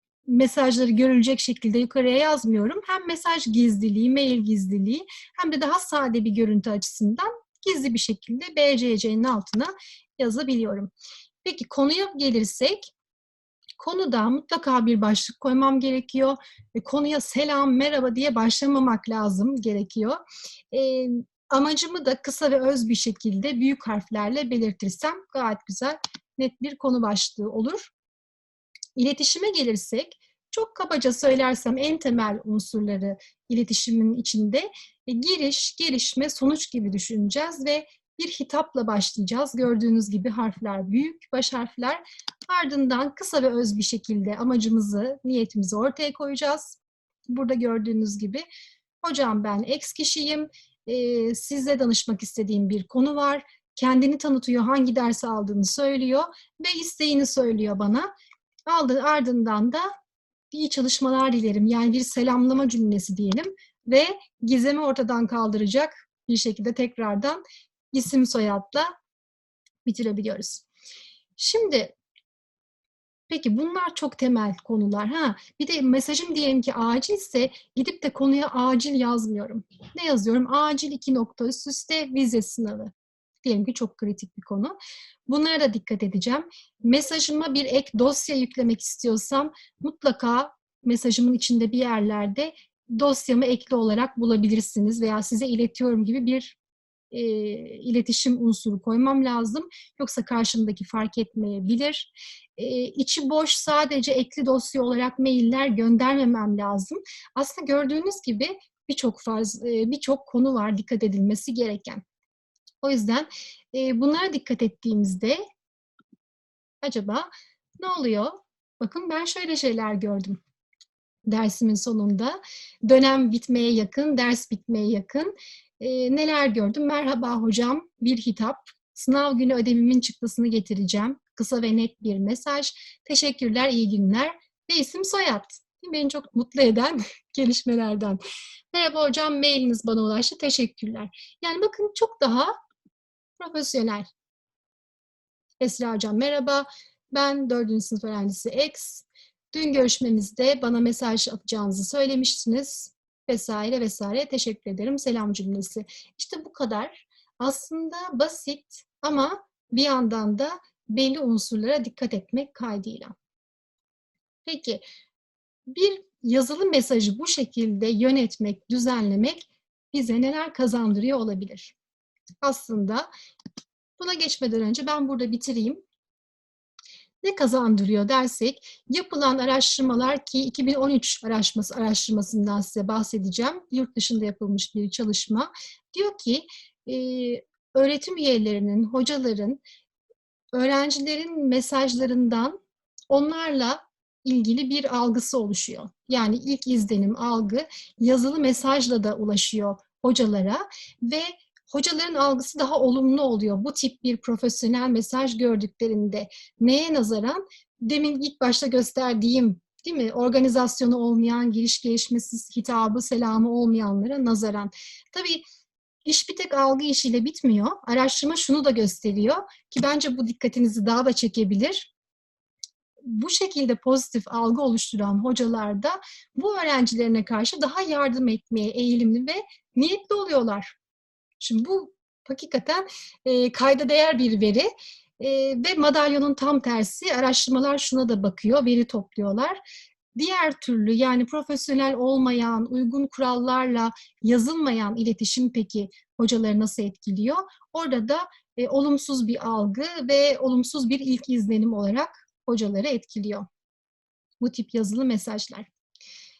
mesajları görülecek şekilde yukarıya yazmıyorum. Hem mesaj gizliliği, mail gizliliği hem de daha sade bir görüntü açısından gizli bir şekilde BCC'nin altına yazabiliyorum. Peki konuya gelirsek, konuda mutlaka bir başlık koymam gerekiyor. E, konuya selam, merhaba diye başlamamak lazım gerekiyor. E, amacımı da kısa ve öz bir şekilde büyük harflerle belirtirsem gayet güzel, net bir konu başlığı olur. İletişime gelirsek, çok kabaca söylersem en temel unsurları iletişimin içinde e, giriş, gelişme, sonuç gibi düşüneceğiz ve bir hitapla başlayacağız. Gördüğünüz gibi harfler büyük, baş harfler. Ardından kısa ve öz bir şekilde amacımızı, niyetimizi ortaya koyacağız. Burada gördüğünüz gibi, hocam ben X kişiyim, e, size danışmak istediğim bir konu var. Kendini tanıtıyor, hangi dersi aldığını söylüyor ve isteğini söylüyor bana. Aldı, ardından da iyi çalışmalar dilerim. Yani bir selamlama cümlesi diyelim ve gizemi ortadan kaldıracak bir şekilde tekrardan isim soyadla bitirebiliyoruz. Şimdi peki bunlar çok temel konular. Ha, bir de mesajım diyelim ki acilse gidip de konuya acil yazmıyorum. Ne yazıyorum? Acil iki nokta üst üste vize sınavı. Diyelim ki çok kritik bir konu. Bunlara da dikkat edeceğim. Mesajıma bir ek dosya yüklemek istiyorsam mutlaka mesajımın içinde bir yerlerde dosyamı ekli olarak bulabilirsiniz veya size iletiyorum gibi bir e, iletişim unsuru koymam lazım. Yoksa karşımdaki fark etmeyebilir. E, içi boş sadece ekli dosya olarak mailler göndermemem lazım. Aslında gördüğünüz gibi birçok e, birçok konu var dikkat edilmesi gereken. O yüzden e, bunlara dikkat ettiğimizde acaba ne oluyor? Bakın ben şöyle şeyler gördüm dersimin sonunda. Dönem bitmeye yakın, ders bitmeye yakın. E, neler gördüm? Merhaba hocam, bir hitap. Sınav günü ödevimin çıktısını getireceğim. Kısa ve net bir mesaj. Teşekkürler, iyi günler. Ve isim soyad. Beni çok mutlu eden gelişmelerden. Merhaba hocam, mailiniz bana ulaştı. Teşekkürler. Yani bakın çok daha profesyonel. Esra hocam merhaba. Ben 4. sınıf öğrencisi X. Dün görüşmemizde bana mesaj atacağınızı söylemiştiniz vesaire vesaire. Teşekkür ederim. Selam cümlesi. İşte bu kadar. Aslında basit ama bir yandan da belli unsurlara dikkat etmek kaydıyla. Peki bir yazılı mesajı bu şekilde yönetmek, düzenlemek bize neler kazandırıyor olabilir? Aslında buna geçmeden önce ben burada bitireyim ne kazandırıyor dersek yapılan araştırmalar ki 2013 araştırması, araştırmasından size bahsedeceğim. Yurt dışında yapılmış bir çalışma. Diyor ki e, öğretim üyelerinin, hocaların, öğrencilerin mesajlarından onlarla ilgili bir algısı oluşuyor. Yani ilk izlenim, algı yazılı mesajla da ulaşıyor hocalara ve hocaların algısı daha olumlu oluyor. Bu tip bir profesyonel mesaj gördüklerinde neye nazaran? Demin ilk başta gösterdiğim değil mi? Organizasyonu olmayan, giriş gelişmesiz, hitabı, selamı olmayanlara nazaran. Tabii iş bir tek algı işiyle bitmiyor. Araştırma şunu da gösteriyor ki bence bu dikkatinizi daha da çekebilir. Bu şekilde pozitif algı oluşturan hocalar da bu öğrencilerine karşı daha yardım etmeye eğilimli ve niyetli oluyorlar. Şimdi bu hakikaten e, kayda değer bir veri e, ve madalyonun tam tersi araştırmalar şuna da bakıyor, veri topluyorlar. Diğer türlü yani profesyonel olmayan, uygun kurallarla yazılmayan iletişim peki hocaları nasıl etkiliyor? Orada da e, olumsuz bir algı ve olumsuz bir ilk izlenim olarak hocaları etkiliyor. Bu tip yazılı mesajlar.